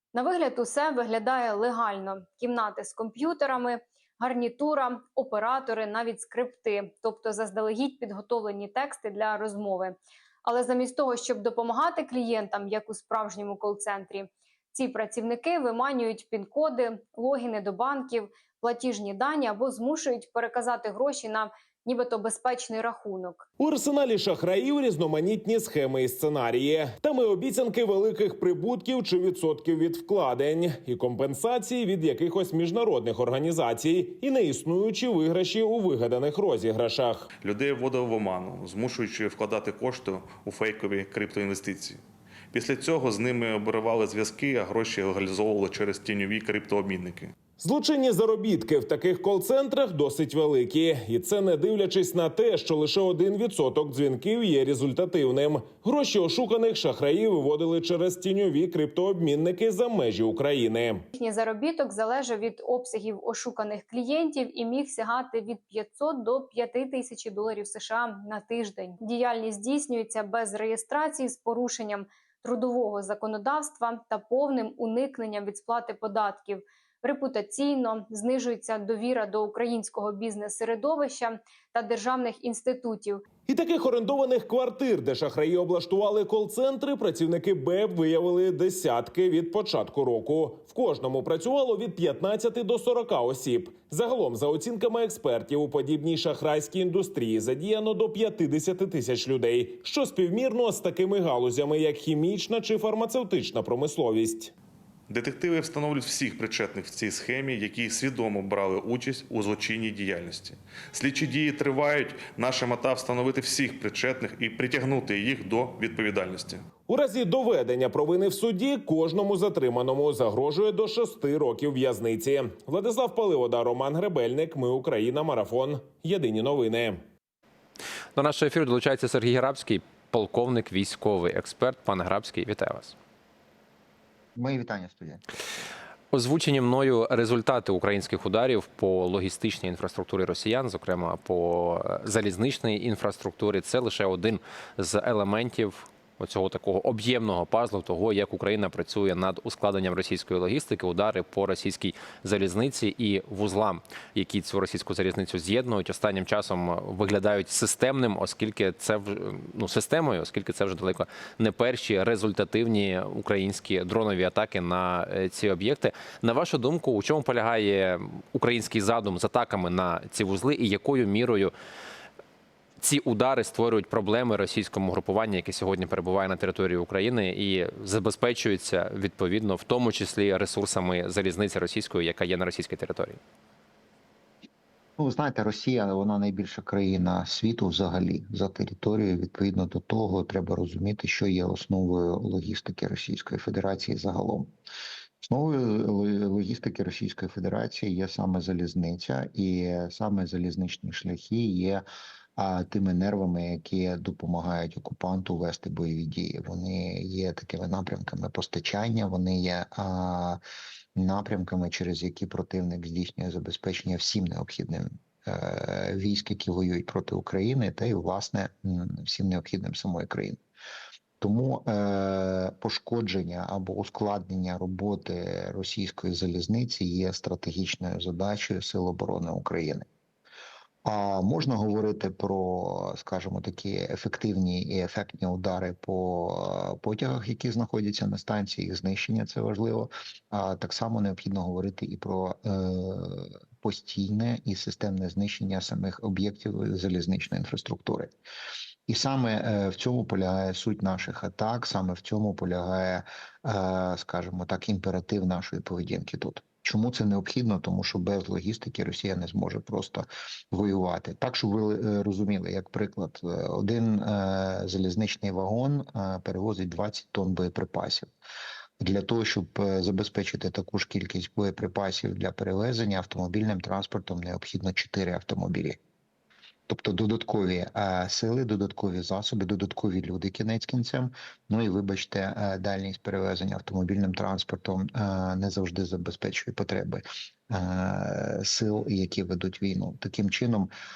На вигляд, усе виглядає легально: кімнати з комп'ютерами, гарнітура, оператори, навіть скрипти, тобто заздалегідь підготовлені тексти для розмови. Але замість того, щоб допомагати клієнтам, як у справжньому кол-центрі, ці працівники виманюють пін-коди, логіни до банків, платіжні дані або змушують переказати гроші на нібито безпечний рахунок. У арсеналі шахраїв різноманітні схеми і сценарії. Там і обіцянки великих прибутків чи відсотків від вкладень, і компенсації від якихось міжнародних організацій, і неіснуючі виграші у вигаданих розіграшах. людей вводив в оману, змушуючи вкладати кошти у фейкові криптоінвестиції. Після цього з ними обривали зв'язки, а гроші легалізовували через тіньові криптообмінники. Злочинні заробітки в таких кол-центрах досить великі, і це не дивлячись на те, що лише один відсоток дзвінків є результативним. Гроші ошуканих шахраїв виводили через тіньові криптообмінники за межі України. Їхній заробіток залежав від обсягів ошуканих клієнтів і міг сягати від 500 до 5 тисяч доларів США на тиждень. Діяльність здійснюється без реєстрації з порушенням трудового законодавства та повним уникненням від сплати податків. Репутаційно знижується довіра до українського бізнес-середовища та державних інститутів. І таких орендованих квартир, де шахраї облаштували кол-центри, працівники БЕБ виявили десятки від початку року. В кожному працювало від 15 до 40 осіб. Загалом, за оцінками експертів, у подібній шахрайській індустрії задіяно до 50 тисяч людей, що співмірно з такими галузями, як хімічна чи фармацевтична промисловість. Детективи встановлюють всіх причетних в цій схемі, які свідомо брали участь у злочинній діяльності. Слідчі дії тривають. Наша мета встановити всіх причетних і притягнути їх до відповідальності. У разі доведення провини в суді кожному затриманому загрожує до шести років в'язниці. Владислав Паливода, Роман Гребельник. Ми Україна. Марафон. Єдині новини. До нашого ефіру долучається Сергій Грабський, полковник, військовий експерт. Пане Грабський, вітаю вас. Мої вітання студія. Озвучені мною результати українських ударів по логістичній інфраструктурі росіян, зокрема по залізничній інфраструктурі. Це лише один з елементів оцього такого об'ємного пазлу, того як Україна працює над ускладенням російської логістики, удари по російській залізниці і вузлам, які цю російську залізницю з'єднують, останнім часом виглядають системним, оскільки це ну системою, оскільки це вже далеко не перші результативні українські дронові атаки на е, ці об'єкти. На вашу думку, у чому полягає український задум з атаками на ці вузли, і якою мірою ці удари створюють проблеми російському групуванню, яке сьогодні перебуває на території України, і забезпечується відповідно, в тому числі ресурсами залізниці російської, яка є на російській території. Ну, ви знаєте, Росія вона найбільша країна світу взагалі за територією. Відповідно до того, треба розуміти, що є основою логістики Російської Федерації загалом. Основою логістики Російської Федерації є саме залізниця, і саме залізничні шляхи є а, тими нервами, які допомагають окупанту вести бойові дії. Вони є такими напрямками постачання, вони є а, напрямками, через які противник здійснює забезпечення всім необхідним е, військ, які воюють проти України, та й власне всім необхідним самої країни. Тому е, пошкодження або ускладнення роботи російської залізниці є стратегічною задачею Сил оборони України. А можна говорити про, скажімо, такі ефективні і ефектні удари по е, потягах, які знаходяться на станції, їх знищення це важливо. А так само необхідно говорити і про е, постійне і системне знищення самих об'єктів залізничної інфраструктури. І саме е, в цьому полягає суть наших атак, саме в цьому полягає, е, скажімо так, імператив нашої поведінки тут. Чому це необхідно? Тому що без логістики Росія не зможе просто воювати. Так, щоб ви е, розуміли, як приклад, е, один е, залізничний вагон перевозить 20 тонн боєприпасів. Для того щоб забезпечити таку ж кількість боєприпасів для перевезення автомобільним транспортом необхідно 4 автомобілі. Тобто додаткові е, сили, додаткові засоби, додаткові люди кінець кінцем. Ну і вибачте, е, дальність перевезення автомобільним транспортом е, не завжди забезпечує потреби сил, які ведуть війну. Таким чином,